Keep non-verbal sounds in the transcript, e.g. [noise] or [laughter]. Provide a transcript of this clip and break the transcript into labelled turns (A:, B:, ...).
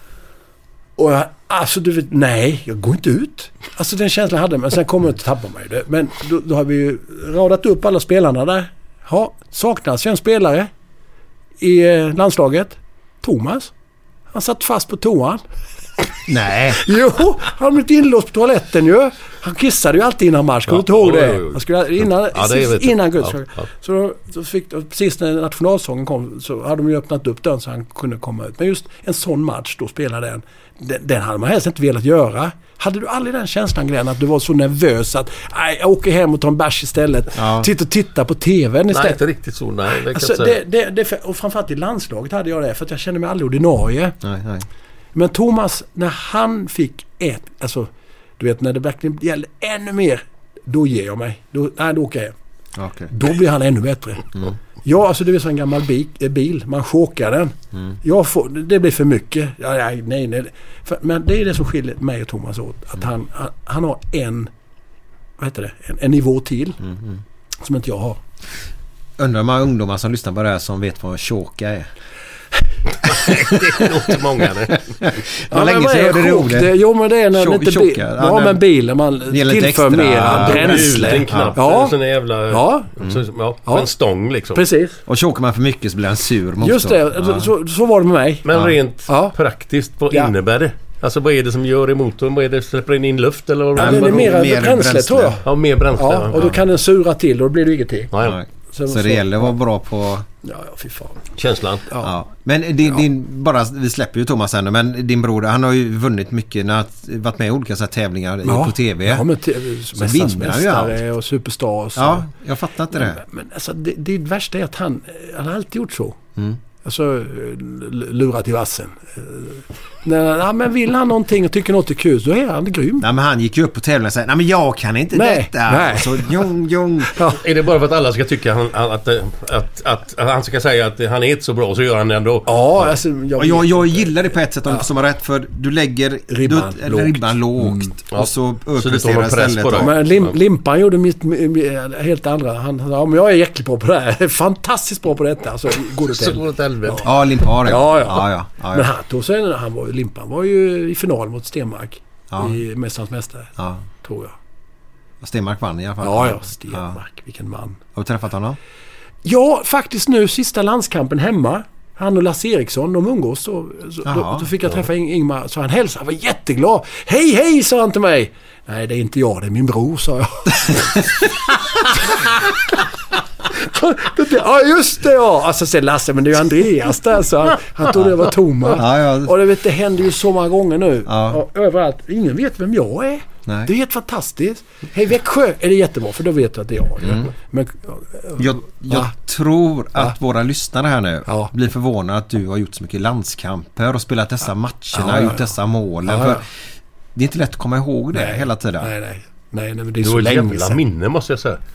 A: Och jag, alltså du vet, nej, jag går inte ut. Alltså den känslan hade jag, men sen kommer jag inte tappa mig. Det. Men då, då har vi ju radat upp alla spelarna där. Ja, saknas ju en spelare i eh, landslaget. Thomas. Han satt fast på toan.
B: Nej.
A: Jo, han blev inte inlåst på toaletten ju. Han kissade ju alltid innan match. Kommer du inte ihåg
C: jo, jo,
A: det?
C: jo.
A: Han skulle, innan
C: Ja, det
A: sist,
C: vet jag.
A: innan Guds
C: Ja, ja.
A: Så då, då fick, då, precis när nationalsången kom så hade de ju öppnat upp dörren så han kunde komma ut. Men just en sån match då spela den, den, den hade man helst inte velat göra. Hade du aldrig den känslan Glenn att du var så nervös att nej, jag åker hem och tar en bärs istället.
C: Ja.
A: Titta och titta på TVn
C: Nej,
A: istället.
C: inte riktigt så. Nej, det kan jag
A: Alltså,
C: inte säga.
A: det, det, det, och framförallt i landslaget hade jag det för att jag kände mig aldrig ordinarie. Men Thomas, när han fick ett, alltså du vet när det verkligen gällde ännu mer, då ger jag mig. Då, nej, då åker jag hem.
B: Okej.
A: Då blir han ännu bättre.
B: Mm.
A: Ja, alltså det är som en gammal bi- eh, bil. Man chokar den.
B: Mm.
A: Jag får, det blir för mycket. Ja, nej, nej, nej. För, men det är det som skiljer mig och Thomas åt. Att
B: Mm.
A: han, han, han har en, vad heter det, en, en nivå till
B: Mm.
A: som inte jag har.
B: Undrar om man har ungdomar som lyssnar på det här som vet vad en choka är.
C: det är nog inte många. nej.
B: Det var länge
A: vad
B: sedan jag
A: är
B: hörde det
A: chock?
B: ordet.
A: Det- Jo men det är när
B: Tjock-
A: det inte
B: tjockare.
A: bil,
B: Ja,
A: ja,
B: men-
A: men bilen man
B: det gäller lite
A: tillför
B: extra-
A: mer bränsle.
C: En knapp.
A: Ja.
C: En sån där jävla...
A: Ja.
C: Så, ja. En stång liksom.
A: Precis.
B: Och chokar man för mycket så blir han sur motståndare.
A: Just det,
B: Ja.
A: så, så var det med mig.
C: Men rent praktiskt, vad
A: Ja.
C: innebär det? Alltså vad är det som gör i motorn? Vad är det? Släpper den in luft eller? vad-
A: Ja, den är
C: Vadå?
A: mera bränsle, tror jag.
C: Ja, mer bränsle.
A: Ja, och då kan den sura till och då blir det ingenting.
C: Nej.
B: Så, det gäller att vara bra på...
A: Ja, ja, fy fan.
C: Känslan.
B: Ja. Men din, din, bara, vi släpper ju Thomas här nu, men din bror han har ju vunnit mycket när han varit med i olika så här tävlingar på TV.
A: Ja, men TV,
B: så vinner han ju allt.
A: och superstars.
B: Ja, jag fattar inte
A: Men,
B: det.
A: men alltså, det, det värsta är att han, eh, han har alltid gjort så.
B: Mm.
A: Alltså, l- lurat i vassen. Eh, När, ja, men vill han någonting och tycker något är kul, då är han grym.
B: Nej, men han gick ju upp på tävlingen och sa nej men jag kan inte
A: Nej,
B: detta.
A: nej.
B: Och Så, jong,
A: [laughs]
B: jong.
C: Är det bara för att alla ska tycka han, att, att, att, att, att han ska säga att han är inte så bra så gör han det ändå?
A: Ja, alltså, jag,
B: Och jag, jag gillar det på ett sätt om som har rätt för du lägger
A: Ribban
B: du,
A: lågt. Mm.
B: ribban lågt
C: Ja.
B: och så
C: Så du tar
B: överpresterar
C: någon press
B: istället.
C: på det?
A: Men lim, Limpan gjorde mitt, mitt- helt andra. Han sa, ja men jag är jäkligt bra på det här. [laughs] Fantastiskt bra på detta. alltså. Så går det
C: Så
A: till.
C: går det åt helvete.
B: Ja, limpar
A: Ja, ja.
B: ja, ja, ja,
A: Men
B: ja.
A: han tog sig, han var ju, Limpan var ju i final mot Stenmark
B: Ja.
A: i Mästarnas Mästare.
B: ja.
A: Tror jag.
B: Stenmark vann i alla fall.
A: Ja, ja. Stenmark, vilken man.
B: Har du träffat honom?
A: Ja, faktiskt nu sista landskampen hemma. Han och Lasse Eriksson, de umgås. Så, så,
B: Jaha,
A: då, då fick jag träffa Ing- Ingmar, så han hälsade. Han var jätteglad. Hej, hej, sa han till mig. Nej, det är inte jag, det är min bror, sa jag. [laughs] Då tänkte jag, Ja just det ja! Alltså sen Lasse, men det är ju Andreas där så han, han trodde det var Thomas.
B: Ja, ja.
A: Och du vet, det händer ju så många gånger nu.
B: Ja.
A: Och överallt. Ingen vet vem jag är.
B: Nej.
A: Det är helt fantastiskt. Hej Växjö är det jättebra för då vet du att det är jag.
B: Mm.
A: Men,
B: Jag, jag
A: Va?
B: tror att våra lyssnare här nu
A: Ja.
B: blir förvånade att du har gjort så mycket landskamper och spelat dessa matcherna,
A: Ja, ja,
B: gjort dessa målen.
A: Ja, ja.
B: För det är inte lätt att komma ihåg det hela tiden.
A: nej, nej. Nej, nej men det är
C: Det
A: så
C: var ett
A: länge
C: jävla
A: sedan.
C: minne måste jag säga.